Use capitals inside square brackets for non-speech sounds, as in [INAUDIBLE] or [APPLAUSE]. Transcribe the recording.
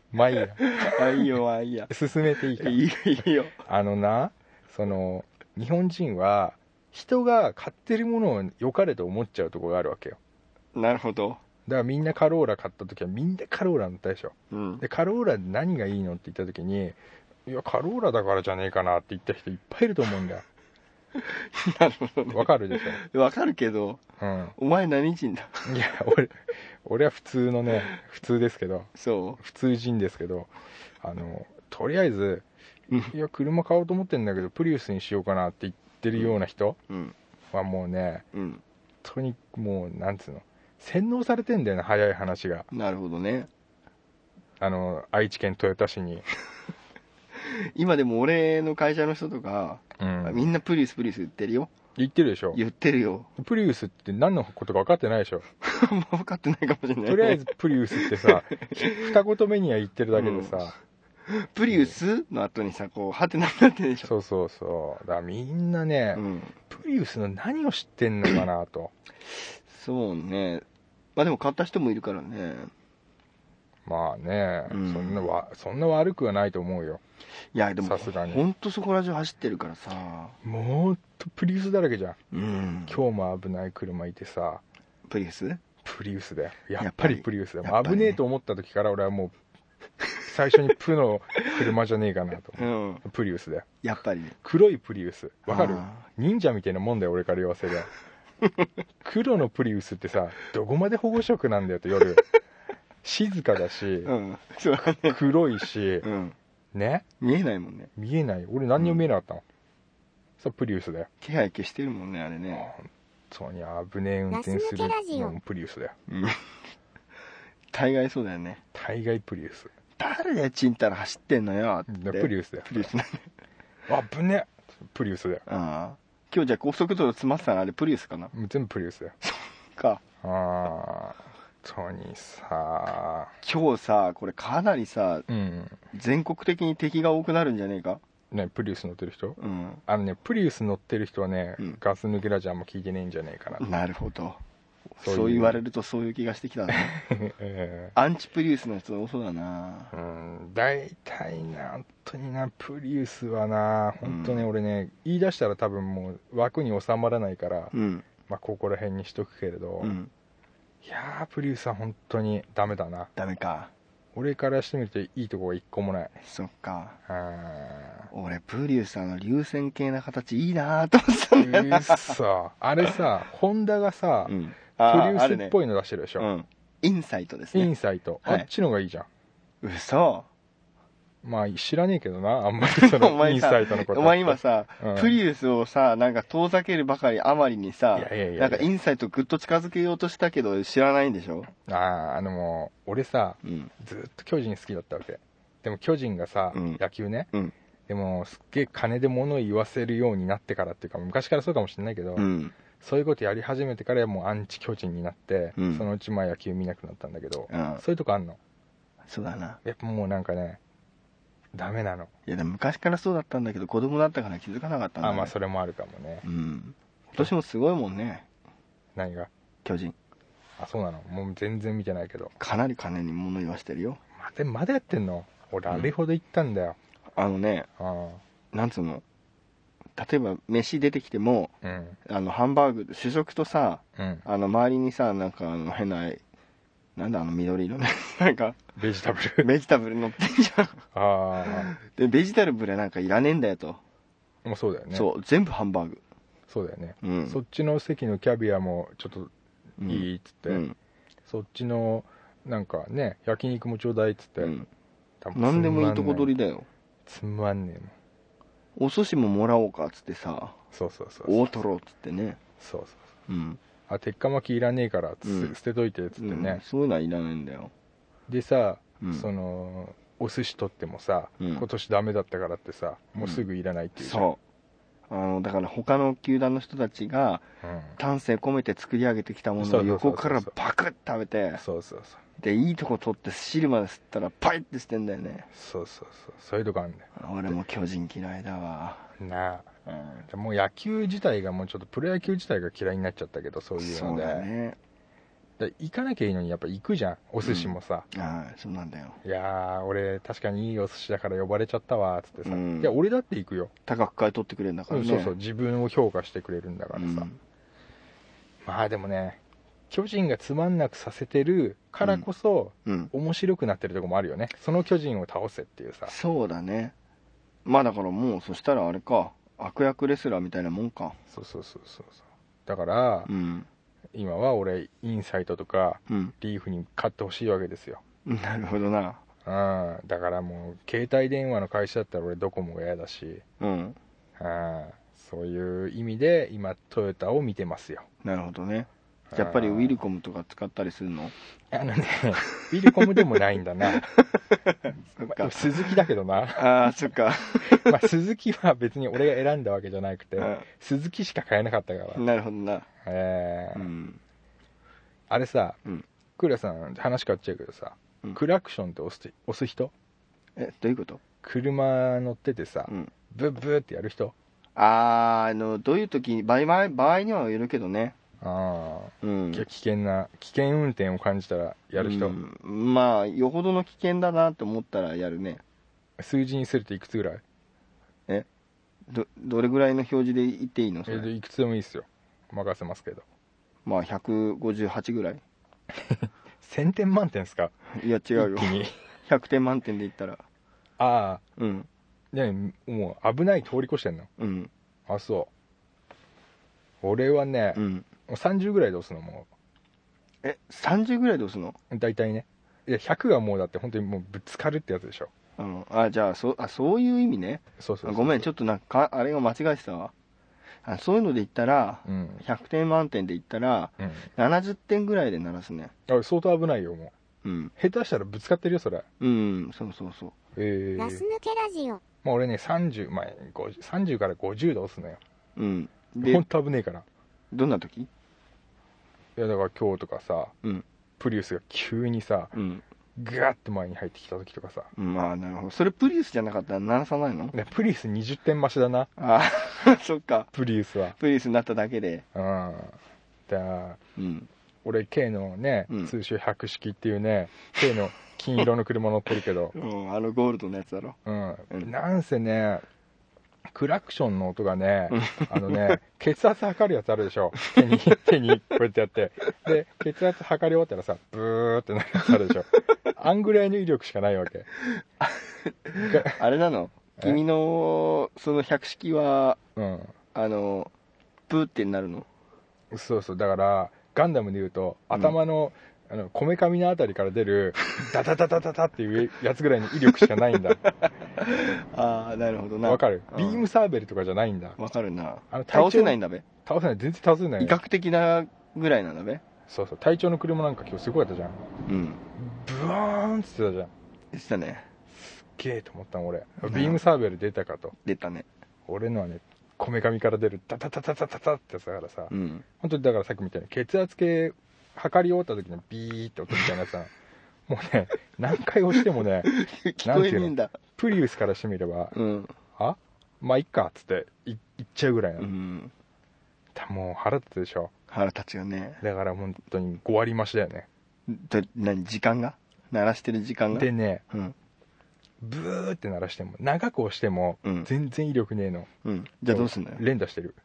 まあいいやってあいいよあいいや進めていいかいいよいいよあのなその日本人は人が買ってるものを良かれと思っちゃうとこがあるわけよなるほどだからみんなカローラ買った時はみんなカローラ乗ったでしょうんでカローラで何がいいのって言った時にいやカローラだからじゃねえかなって言った人いっぱいいると思うん [LAUGHS] だよなるほどねわかるでしわかるけどょ、うん、お前何人だいや俺俺は普通のね普通ですけどそ普通人ですけどあのとりあえずうんいや車買おうと思ってんだけどプリウスにしようかなって言ってるような人ううんはもうねうん本当にもうなんつうの洗脳されてんだよね早い話がなるほどねあの愛知県豊田市に、今でも俺の会社の人とか、うん、みんなプリウスプリウス言ってるよ言ってるでしょ言ってるよ [LAUGHS] プリウスって何のことか分かってないでしょあんま分かってないかもしれないねとりあえずプリウスっ [LAUGHS] てさ二言目には言ってるだけでさ、プリウスの後にさこうハテナになってるでしょそうそうそうだからみんなね、うんプリウスの何を知ってんのかなとそうねまあでも買った人もいるからねまあね、うんそんなわそんな悪くはないと思うよいやでもさすがにほんとそこら中走ってるからさもっとプリウスだらけじゃんうん今日も危ない車いてさプリウスプリウスだよややっっぱぱりりプリウスだよ、やっぱ危りねねえと思った時から俺はもう最初にプの車じゃねえかなとうんプリウスだよやっぱりね黒いプリウスわかるあ忍者みたいなもんだよ俺から言わ [LAUGHS] せりゃ黒のプリウスってさどこまで保護色なんだよと夜静かだしうん。そうだね。黒いしうん。ね見えないもんね。見えない俺何にも見えなかったの、さプリウスだよ気配消してるもんね、あれね。そうに危ねえ運転するガス抜けラジオうんプリウスだようん。大概そうだよね。大概プリウス誰だよ、ちんたら走ってんのよ。ってプリウスだよプリウスなんだよ。あぶねえプリウスだよああ。今日じゃあ高速道路詰まってたのあれプリウスかなもう全部プリウスだよか。ああ本当にさ今日さ、これかなりさ、うん全国的に敵が多くなるんじゃねえかねプリウス乗ってる人うん。あのねプリウス乗ってる人はね、うんガス抜けラジオあんま聞いてねえんじゃねえかな、なるほど。そういうそう言われるとそういう気がしてきたな。 [LAUGHS] えアンチプリウスの人多そうだなーうん大体な本当になプリウスはな本当ね、俺ね言い出したら多分もう枠に収まらないから、うん。まあここら辺にしとくけれど、うん。いやープリウスは本当にダメだなダメか。俺からしてみるといいとこが一個もないそっか。あ俺、プリウスあの流線形な形いいなぁと思ってたんだよーな。う [LAUGHS] っそあれさホンダがさ、うプん。リウあスるっねぽいの出してるでしょ、うん。インサイトですインね。サイト、はいあっちの方がいいじゃん嘘まあ知らねえけどなあんま [LAUGHS] りそおのイ前ンさサイトのことお前今さ、うんプリウスをさ、なんか遠ざけるばかりあまりにさいやいやいやい、やなんかインサイトぐっと近づけようとしたけど知らないんでしょあああのもう俺さうん。ずっと巨人好きだったわけでも巨人がさ、うん野球ね、うんでもすっげえ金で物を言わせるようになってからっていうか昔からそうかもしれないけど、うん。そういうことやり始めてからもうアンチ巨人になって、うんそのうちまあ野球見なくなったんだけど、うんそういうとこあんのそうだな。やっぱもうなんかねダメなのいや、でも昔からそうだったんだけど、子供だったから気づかなかったんだ、あね。まあそれもあるかもねうん。今年もすごいもんね、何が巨人。あそうなのもう全然見てないけどかなり金に物言わしてるよ。まだまだやってんの俺あれほど言ったんだよ、あのね、あなんつうの、例えば飯出てきても、あうんあの、ハンバーグ、主食とさ、うんあの、周りにさ、なんかあの、変な、なんだあの緑色の、 [LAUGHS] なんか、ベジタブ [LAUGHS] ルベジタブル乗ってんじ [LAUGHS] ゃん。ああで、ベジタブルなんかいらねえんだよと。もうそうだよねそう、全部ハンバーグ。そうだよね、うんそっちの席のキャビアもちょっといいっつって、うん。そっちのなんかね焼肉もちょうだいっつって、うん。多分なんでもいいとこ取りりだよ。つまんねえもんお寿司ももらおうかっつってさ、そうそうそうそう大トロっつってね。そうそううん。あ鉄火巻きいらねえからっつって、うん捨てといてっつってうんね、そういうのはいらないんだよ。でさ、うんそのお寿司取ってもさ、うん今年ダメだったからってさもうすぐいらないっていうじゃん、そう。あの、だから他の球団の人たちが、うん丹精込めて作り上げてきたものそをうそうそうそう横からパクッ食べて、そうそうそうで、いいとこ取って汁まで吸ったらパイって捨てんだよね。そうそうそうそういうとこあんだよ俺も巨人嫌いだわ。なうん。あもう野球自体がもうちょっとプロ野球自体が嫌いになっちゃったけどそういうそのうでだね。で行かなきゃいいのにやっぱ行くじゃんお寿司もさ、ああ、そうなんだよ。いやー俺確かにいいお寿司だから呼ばれちゃったわっつってさ、うんいや俺だって行くよ、高く買い取ってくれるんだからうんね。そうそう自分を評価してくれるんだからうさ、ん。まあでもね巨人がつまんなくさせてるからこそ、うん。面白くなってるとこもあるよねその巨人を倒せっていうさそうだね。まあだからもう、そしたらあれか、悪役レスラーみたいなもんか。そうそうそうそうそうだから、うん。今は俺インサイトとかうん。リーフに買ってほしいわけですよなるほどな。うんだからもう携帯電話の会社だったら俺ドコモが嫌だしうん。うんそういう意味で今トヨタを見てますよなるほどね。やっぱりウィルコムとか使ったりするの [LAUGHS] あのね、ウィルコムでもないんだな。そっまかあ。鈴木だけどな。ああ、そっか。まあ、鈴木は別に俺が選んだわけじゃなくてうん、鈴木しか買えなかったか [LAUGHS] ら。なるほどな。えうーん。あれさ、うんクーラさん話変わっちゃうけどさ、うんクラクションって押す押す人え、どういうこと車乗っててさ、うん。ブッブーってやる人あーあの、どういう時に、場合場合場合にはよるけどね。ああ、うん。き危険な、危険運転を感じたらやる人、うんまあ、よほどの危険だなと思ったらやるね。数字にするといくつぐらいど、どれぐらいの表示で言っていいのそえーれ。いくつでもいいですよ。任せますけど。まあ、158ぐらい。 1000点満点で [LAUGHS] すかいや、違うよ [LAUGHS] 一気。に。 100点満点で言ったら。ああ、うん。ねもう危ない通り越してんのうん。あそう俺はね、うもん。う30ぐらいで押すのもえ、30ぐらいで押すのう大体ねいや100はもうだって本当にもうぶつかるってやつでしょあのあじゃあそあそういう意味ねそうそうそうあごめんちょっっとなんかかあれが間違えてたわあそういうので言ったらとうん、 100点満点で言ったらうん70点ぐらいで鳴らすねあ、相当危ないよもうんう下手したらぶつかってるよそれうんそうそうそうええガス抜けラジオ。まあ俺ね30前50 30から50で押すのようんほんでと危ねえからどんな時いやだから今日とかさ、うんプリウスが急にさうんガーって前に入ってきた時とかさまあなるほどそれプリウスじゃなかったら鳴らさないのねプリウス20点増しだなあ [LAUGHS] そっかプリウスはプリウスになっただけでうんだからうん俺 K のね、うん、通称百式っていうね K の金色の車乗ってるけど [LAUGHS] うんあのゴールドのやつだろうんんなんせねクラクションの音がねうん、あのね、血圧測るやつあるでしょ。手 [LAUGHS] に、手にこうやってやって。で、血圧測り終わったらさ、ブーってなるやつ [LAUGHS] あるでしょ。あんぐらいの威力しかないわけ。があれなの [LAUGHS] え君のその百式はうあのプーってなるのん。そうそう。だから、ガンダムで言うと、頭の、あの、こめかみのあたりから出る、ダダダダダダっていうやつぐらいの威力しかない [LAUGHS] んだ。ああなるほどなわかる、うんビームサーベルとかじゃないんだわかるなあの体倒調せないんだべ倒せない全然倒せない威嚇的なぐらいなんだべそうそう隊長の車なんか今日すごかったじゃんうんブワーンっつってたじゃん出てたねゲーと思ったの俺ビームサーベル出たかと出たね俺のはねこめかみから出るタタタタタタタってやつだからさ、うん本当にだからさっきみたいに血圧計測り終わった時のビーって音みたいなさもうね何回押してもね聞こえねえんだプリウスからしてみればうんあまあいっかっつってい行っちゃうぐらいなうの、んたもう腹立つでしょ腹立つよねだから本当に5割増しだよねど何時間が鳴らしてる時間がでねうんブーって鳴らしても長く押してもうん全然威力ねえの、うんじゃあどうすんのよ連打してる